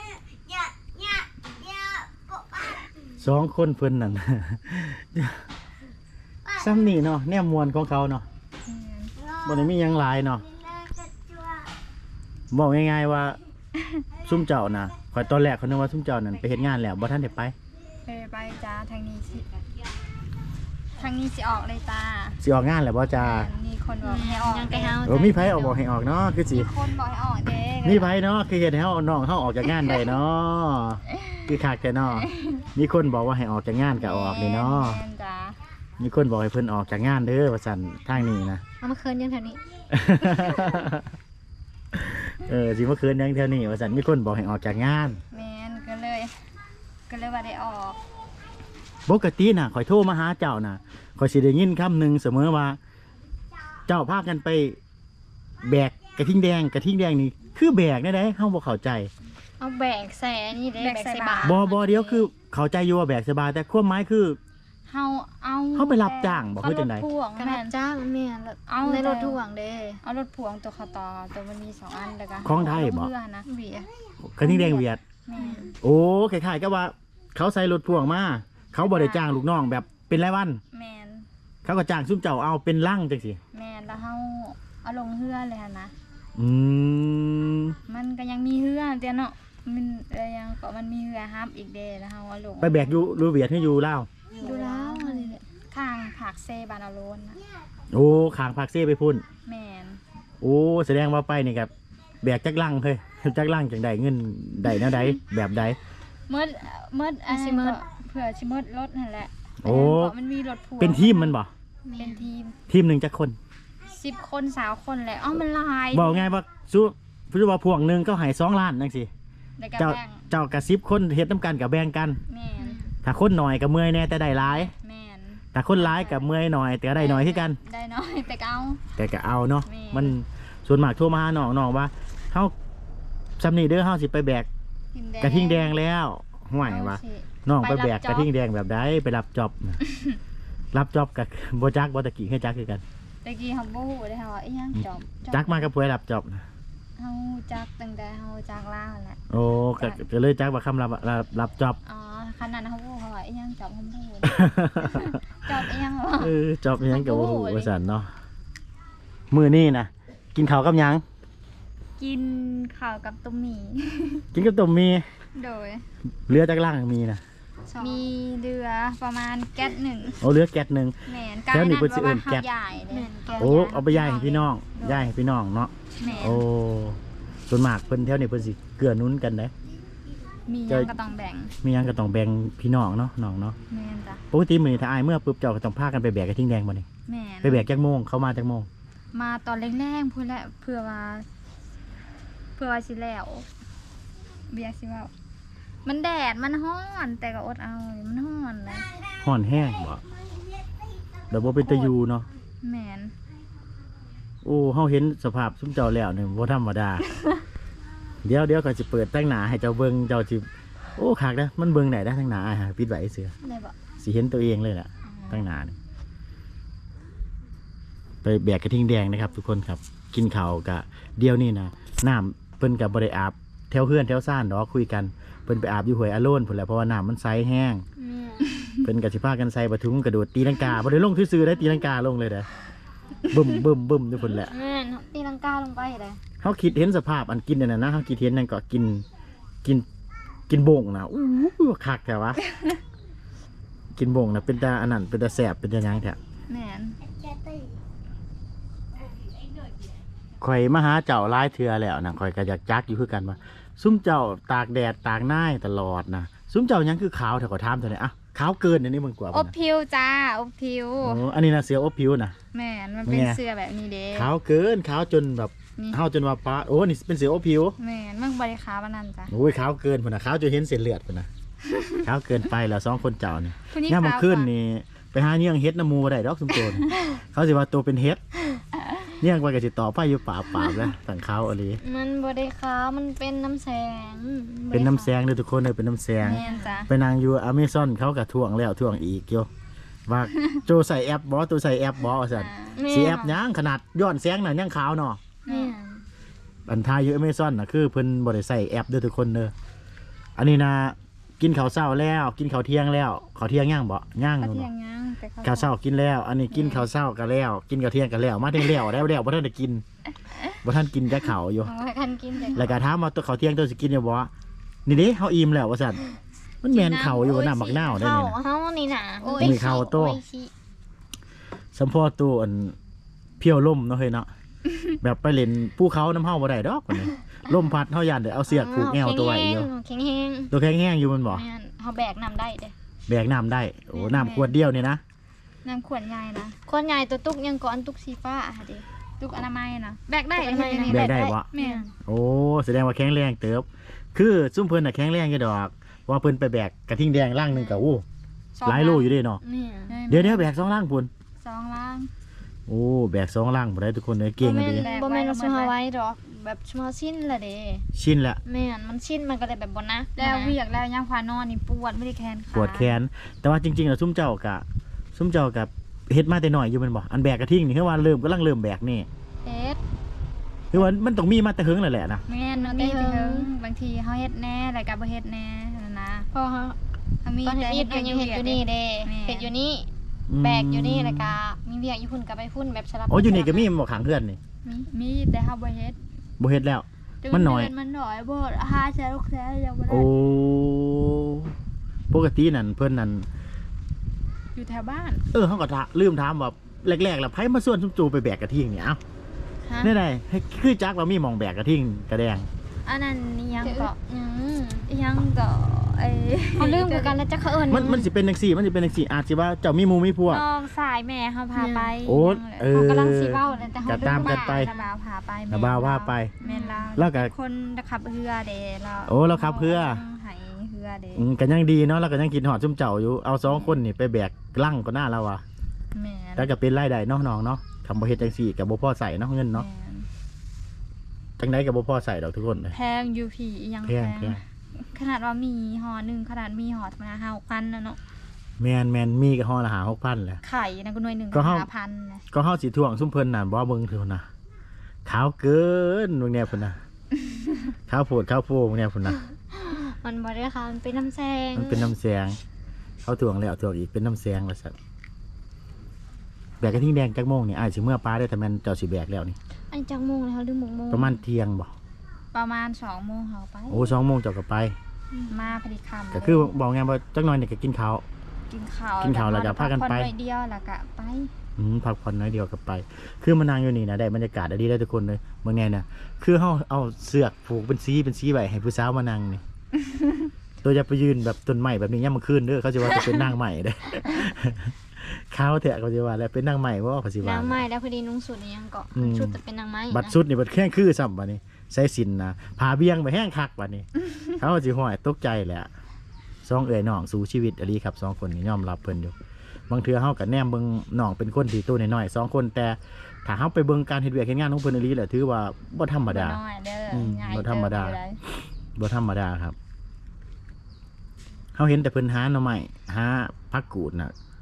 สองคนเพิ่นนั่น ซ้ำนี่เนาะแนวมวลของเขาเนาะแม่นบ่ได้มีหยังหลายเนาะบอกง่ายๆว่าซุ่มเจ้าน่ะข่อยตอนแรกเขานึกว่าซุ่มเจ้านั่นไปเฮ็ดงานแล้วบ่ทันได้ไปไปไปจ้าทางนี้สิ ทางนี้สิออกเลยตาสิออกงานแล้วบ่จ้าแม่นมีคนบอกให้ออกยังไกลเฮาโอ้มีไผออกบอกให้ออกเนาะคือสิมีคนบอกให้ออกเด้มีไผเนาะคือเฮ็ดให้เฮาน้องเฮาออกจากงานได้เนาะคือคักแต่เนาะมีคนบอกว่าให้ออกจากงานก็ออกนี่เนาะแม่นจ้ามีคนบอกให้เพิ่นออกจากงานเด้อว่าซั่นทางนี้นะเอามาคืนยังแถวนี้เออสิมาคืนยังแถวนี้ว่าซั่นมีคนบอกให้ออกจากงานแม่นก็เลย ก็เลยว่าได้ออก ปกติน่ะข่อยโทรมาหาเจ้าน่ะข่อยสิได้ยินคำหนึงเสมอว่า เจ้าพากันไปแบกกระทิงแดงกระทิงแดงนี่คือแบกได้ไดเฮาบ่เข้าใจเอาแบกใส่อันนี้ได้แบกแบกใส่ใส่บาบาตตรรบ่บ่เดียวคือเข้าใจอยู่ว่าแบกสบายแต่ความหมายคือเฮาเอาเฮาไปรับจ้างบ่คือจังใดเอารถพ่วงกระแม่ดาษนจ้างแม่นแล้วเอาในรถแล้วถ่วงเด้เอารถพ่วงตัวคอตอตัวมันมีสองอันแล้วก็ของไทยบ่เพื่อนะเบียกระทิงแดงเวียดแม่นโอ้คล้ายๆกับว่า เขาใส่รถพ่วงมา เขาบ่ได้จ้างลูกน้องแบบเป็นรายวัน แม่นเขาก็จ้างซุ่มเจ้าเอาเป็นลั่งจังสิแม่นแล้วเฮาเอาลงเฮือเลยหั่นนะอืมมันก็ยังมีเฮือเดี๋ยวเนาะมันเอ่อยังก็มันมีเฮือฮับอีกเด้แล้วเฮาเอาลงไปแบกอยู่รูเวียดให้อยู่ลาวดูแล้วอันนี้ากเซบานอาโลนนะโอ้ขางพักเซ่ไปพุ่น แมนโอ้แสดงว่าไปนี่กับแบกจักลังเฮ้ยจักลังจังใดเงินใดแนวใดแบบใดเมื่อเมื่ออันสินี้เมิดก็ เผื่อชิเมิดรถนั่นแหละโอ้แต่ยังบอกมันมีรถพ่วงเป็นทีมมันบ่เป็นทีมทีมหนึ่งจักคนสิบคนสาวคนแหละอ้าวมันลายบอกไงว่าสู้พูดว่าพวงหนึ่งก็ใหายสองล้านนั่นสิในกระเจ้าแบงเจ้ากระซิบคนเฮ็ดน้ำกันกับแบ่งกัน แมนถ้าคนหน่อยกับเมื่อยแน่แต่ได้หลาย แมนถ้าคนร้ายกับเมื่อยหน่อยแต่ก็ได้หน่อยคือกัน ได้น้อยแต่ก็เอา แต่ก็เอาเนาะแม่ มันส่วนมากโทรมาหาน้องน้องว่าเฮาซำนี่เด้อเฮาสิไปแบกทีมแดงกระทิงแดงแล้ว ห่วยว่าเอาสิน้องไปไปรับแบกจ็อบกระทิงแดงแบบใดไปรับจอบน่ะรับจอบกับบ่จักบ่ตะกี้ให้จักคือกันตะกี้เขาบู๊ได้เขาว่าไอ้ยังจอบจอบจักมากับผู้ใดรับจอบน่ะเฮาจักตั้งแต่เฮาจักล่างนั่นแหละโอ้ก็ก็เลยจักว่าคำรับรับรับจอบอ๋อขนาดนั้นเขาบู๊เขาว่าไอ้ยังจอบเขาบู๊จอบไอ้ยังเหรอเออจอบอิหยังกับบ่ฮู้โอ้โหว่าซั่นเนาะมื้อนี้นะกินข้าวกับหยังกินข้าวกับต้มหมี่ กินกับต้มมี โดย เรือจักล่างมีนะมีเรือประมาณแก๊สหนึ่งโอ้เรือแก๊สหนึงแหมนแก๊สนี่เพิ่นสิเอิ้นแก๊ส ใหญ่เลยโอ้เอาไปย่ายให้พี่น้องย่ายให้พี่น้องเนาะแหมนโอ้ส่วนมากเพิ่นแถวนี้เพิ่นสิเกื้อหนุนกันเด้ มีหยังก็ต้องแบ่งมีหยังก็ต้องแบ่งพี่น้องเนาะน้องเนาะแมนจ้ะปกติมื้อนี้ถ้าอายเมื่อปุ๊บเจ้าก็ต้องพากันไปแบกกระทิงแดงบ่นี่แมนไปแบกจักโมงเข้ามาจักโมงมาตอนแรกๆพูดแล้วเพื่อว่าเพื่อว่าสิแล้วเบียร์สิว่า มันแดดมันร้อน แต่ก็อดเอามันร้อนเลยฮ้อนแห้งบ่แล้วบ่เป็นตะยูเนาะแมนโอ้เฮาเห็นสภาพซุมเจ้าแล้วนี่บ่ธรรมดา เดี๋ยวเดี๋ยวก็สิเปิดตั้งหน้าให้เจ้าเบิ่งเจ้าสิโอ้คักนะมันเบิ่งได้ได้ทั้งหน้าอะฮะปิดไว้เสือได้บ่สิเห็นตัวเองเลยแหละตั้งหน้านี่ไปแบกกระทิงแดงนะครับ ทุกคนครับกินข้าวกะเดียวนี่นะน้ำเพิ่นกับบริอาบแถวเพื่อนแถวซ่านดอกคุยกัน เพิ่นไปอาบอยู่ห้วยอาโลนพุ่นแหละเพราะว่าน้ำมันใสแห้ง เพิ่นกะสิพากันใส่ปะทุงกระโดดตีลังกาบ่ได้ลงซื่อๆได้ตีลังกาลงเลยเด้อบึ้มบึ้มบึ้มด้วยพุ่นแหละ แม่นตีลังกาลงไปเลยเขาคิดเห็นสภาพอันกินนั่นน่ะนะเขาคิดเห็นนั่นก็กินกินกินโบ่งนะอู้หูคักแต่วะ กินโบ่งนะเป็นตาอันนั้นเป็นตาแสบเป็นตาหยังแท้แมนข่อยมาหาเจ้าหลายเทื่อแล้วนะข่อยก็อยากจักอยู่คือกันว่า ซุ่มเจ้าตากแดดตากหน้ายตลอดนะซุ่มเจ้าหยังคือขาวเถอะขอถามเถอะเนี่ยอะขาวเกินอันนี้มึงกว่าอบ่บนะผิวจ้าอบผิวโอ้อันนี้นะเสืออบผิวนะแมนมันเป็นเนี่ยเสื้อแบบนี้เด้ขาวเกินขาวจนแบบนี่เฮาจนว่าป้าโอ้นี่เป็นเสืออบผิวแมนมันบริคาบานนันจ้ะโอ้ยขาวเกินพุ่นนะขาวจนเห็นเส้นเลือดพุ่นนะขาวเกินไปแล้วสองคนเจ้านี่ผู้นี้ย่ามมันขาวขึ้นกว่านี่ไปหาเนื่องเฮ็ดน้ำหมูบ่ได้ดอกสมโตนเขาสิว่าตัวเป็นเฮ็ด เนื่องไปก็สิต่อไปอยู่ป่าป่าบแล้วตั้งเขาอะไรมันบ่ได้ขาวมันเป็นน้ำแสงเป็นน้ำแสงเด้อทุกคนเลยเป็นน้ำแสง แมนจ้ะไปนางอยู่อเมซอนเขาก็ท่วงแล้วท่วงอีกโยว่าโจใส่แอปบอตัวใส่แอปบอสั่นแม่นสีแอปหยังขนาดย้อนแสงน่ะยังขาวเนาะแม่นอันทายอยู่อเมซอนน่ะคือเพิ่นบ่ได้ใส่แอปเด้อทุกคนเด้ออันนี้นะ กินข้าวเช้าแล้ว กินข้าวเที่ยงแล้วข้าวเที่ยงย่างบ่ย่างก็อยู่เที่ยเนาะงยังแต่เขาข้าวเช้ากินแล้ว อันนี้กินข้าวเช้าก็แล้ว กินข้าวเที่ยงก็แล้ว มาถึงแล้วแล้วแล้วบ่ทันได้กินบ่ทันกินแต่ข้าวอยู่เอาไว้กันกินแต่แล้วก็ถามว่าตัวข้าวเที่ยงตัวสิกินอยู่บ่นี่เด้เฮาอิ่มแล้วว่าซั่นมันแม่นข้าวอยู่บ่น้ำบักนาวได้เข้านี่นะเฮานี่น่ะโอ้ยมีเข้าโต้โอ้ยชิสัมพอตัวอันเพียวล่มเนาะเฮ้ยเนาะ แบบไปเล่นภูเขาน้ำเฮาบ่ได้ดอกบัดนี้ ลมพัดเฮาย่านได้เอาเสียกผูกแอวตัวไว้อยู่แข็งแห้งตัวแข็งแห้งอยู่มันบ่แม่นเฮาแบกน้ำได้เด้แบกน้ำได้โอ้น้ำขวดเดียวนี่นะน้ำขวดใหญ่นะคนใหญ่ตัวตุกยังก่อนตุกสีฟ้าอะเด้ตุกอนามัยนะแบกได้ตุกอนามัยเห็นนะไหมแบกได้บ่แม่นโอ้แสดงว่าแข็งแรงเติบ คือซุ่มเพิ่นน่ะแข็งแรงอยู่ดอกเพราะว่าเพิ่นไปแบกกระทิงแดงล่างหนึงก็โอ้สองหลายโลอยู่เด้เนาะนี่เดี๋ยวเดี๋ยวแบกสองล่างพุ่นสองล่าง โอ้แบกสองล่างบ่ได้ทุกคนเลยเก่งอะดี แบกบ่แม่นไว้ว่าเอาสิมาเฮาไว้ไว้ดอก แบบชั่วโมงสิ้นละเด้ชินละแม่นมันสิ้นมันก็เลยแบบบ่นะแล้วเวียกแล้วย่างพานอนนี่ปวดไม่ได้แขนขาปวดแขน แต่ว่าจริงๆแล้วซุ่มเจ้ากะซุ่มเจ้ากับเฮ็ดมาแต่น้อยอยู่แม่นบ่อันแบกกระทิงนี่คือว่าเริ่มกำลังเริ่มแบกนี่เฮ็ดคือว่ามันต้องมีมาแต่เฮิงแหละแหละนะแม่นเนาะมีแต่เฮิงบางทีเฮาเฮ็ดแน่แล้วก็บ่เฮ็ดแน่นั่นนะพอเฮาเฮามีตอนแต่เฮ็ดอยู่ยังเฮ็ดอยู่นี่เด้แม่เฮ็ดอยู่นี่มแบกอยู่นี่แล้วก็มีเวียกอยู่พุ่นก็ไปพุ่นแบบสลับโอ้อยู่นี่ก็มีบ่ขังเพื่อนนี่มีมีแต่เฮาบ่เฮ็ด บ่เฮ็ดแล้ว มันน้อย มันน้อยบ่หาแสน6แสนยังบ่ได้โอ้ปกตินั่นเพิ่นนั่นอยู่แถวบ้านเออเขาก็ถาลืมถามว่าแรกๆแล้วไผมาส่วนซุมจูไปแบกกระทิงเนี่ยเอ้าฮะได้ไดให้คือจักว่ามีหมองแบกกระทิงกระแดง อันนั้นนี่ยังก็อืมยังก็ ไอ้เขาลืมคือกันแล้วจะเขาเอิญมันมันสิเป็นจังซี่มันสิเป็นจังซี่อาจสิว่าเจ้ามีหมู่มีพวก น้องสายแม่เขาพาไปโอ้เออเขากำลังสีเบ้าเลยแต่เขาก็ตามกันไประบาวพาไประบาวว่าไปแม่นลาวแล้วก็คนขับเรือเด้เราโอ้เราขับเรือใหายเรือเด้อืมก็ยังดีเนาะแล้วก็ยังกินหอดซุ่มเจ้าอยู่เอาสองคนนี่ไปแบกลั่งก็น่าเราว่ะแม่นแล้วก็เป็นรายได้เนาะน้องเนาะคำบ่เฮ็ดจังซี่กับบ่พอใส่เนาะเงินเนาะแม่นจังไดก็บ่พอใส่ดอกทุกคนเลยแพงอยู่ผียังแพแพงงแพง ขนาดว่ามีห่อหนึ่งขนาดมีห่อธรรมดาห้าพันนะเนาะแมนแมนมีก็ห่อละหา6,000แหละ ไข่นะก็หน่วยหนึ่งก็เฮา ห้าพันนะก็เฮาสิท่วงซุ่มเพิ่นน่ะบ่เบิ่งเถอะนะขาวเกินพวกเนี้ยพุ่นน่ะ ขาวโพดขาวโพพวกเนี้ยพุ่นน่ะ มันบริค่ะมันเป็นน้ำแซงมันเป็นน้ำแสง เขาถ่วงแล้วถ่วงอีกเป็นน้ำแสงว่าซั่นแบกกระทิงแดงจักโมงนี่อ้ายสิเมื่อปลาได้แต่แม่นเจ้าสิแบกแล้วนี่อันนจักโมงเลยเขาลืมหมกโมงประมาณเที่ยงบ่ ประมาณสองโมงเขาไป โอ้สองโมงเจ้าก็ไป มาพอดีคำก็คือบอกไงว่าจักหน่อยนี่ก็กินข้าว กินข้าวกินข้าวแล้วก็พากันไปพัหอยเดียวแล้วก็ไป อืมพักผ่อนน้อยเดียวก็ไป คือมานั่งอยู่นี่นะได้บรรยากาศดีได้ทุกคนเลยเมื่อไงนะคือเขาเอาเสือกผูกเป็นสีเป็นสีไว้ให้ผู้สาวมานั่งนี่ ตัวจะไปยืนแบบต้นไม้แบบนี้ย่ำมาขึ้นเด้อเขาจะว่าจะเป็นนางใหม่เด้อเขาเถอะเขาจะว่าแล้วเป็นนางใหม่ว่าเขาสิว่า นางไม้แล้วพอดีนุ่งสุดนี่ยังเกาะอืม ชุดจะเป็นนางไม้บัดสุดนี่บัดแข้งคือซ้ำบัดนี้ ใส่สินนะพาเบี้ยงไปแห้งคักบัดนี้ เขาสิห้อยตกใจแหละสองเอ๋ยน้องสู่ชีวิตอลีครับสองคนนี้ยอมรับเพิ่นอยู่ บางเทื่อเฮากับแนมเบิ่งน้องเป็นคนที่ตัวน้อยๆสองคนแต่ถ้าเฮาไปเบิ่งการเฮ็ดเวียกเฮ็ดงานของเพิ่นอลีแหละถือว่าบ่ธรรมดา น้อยเด้อมง่ายบ่ธรรมดาเออยู่เลยบ่ธรรมดาครับเฮาเห็นแต่เพิ่นหาหน่อไม้หาผักกูดน่ะ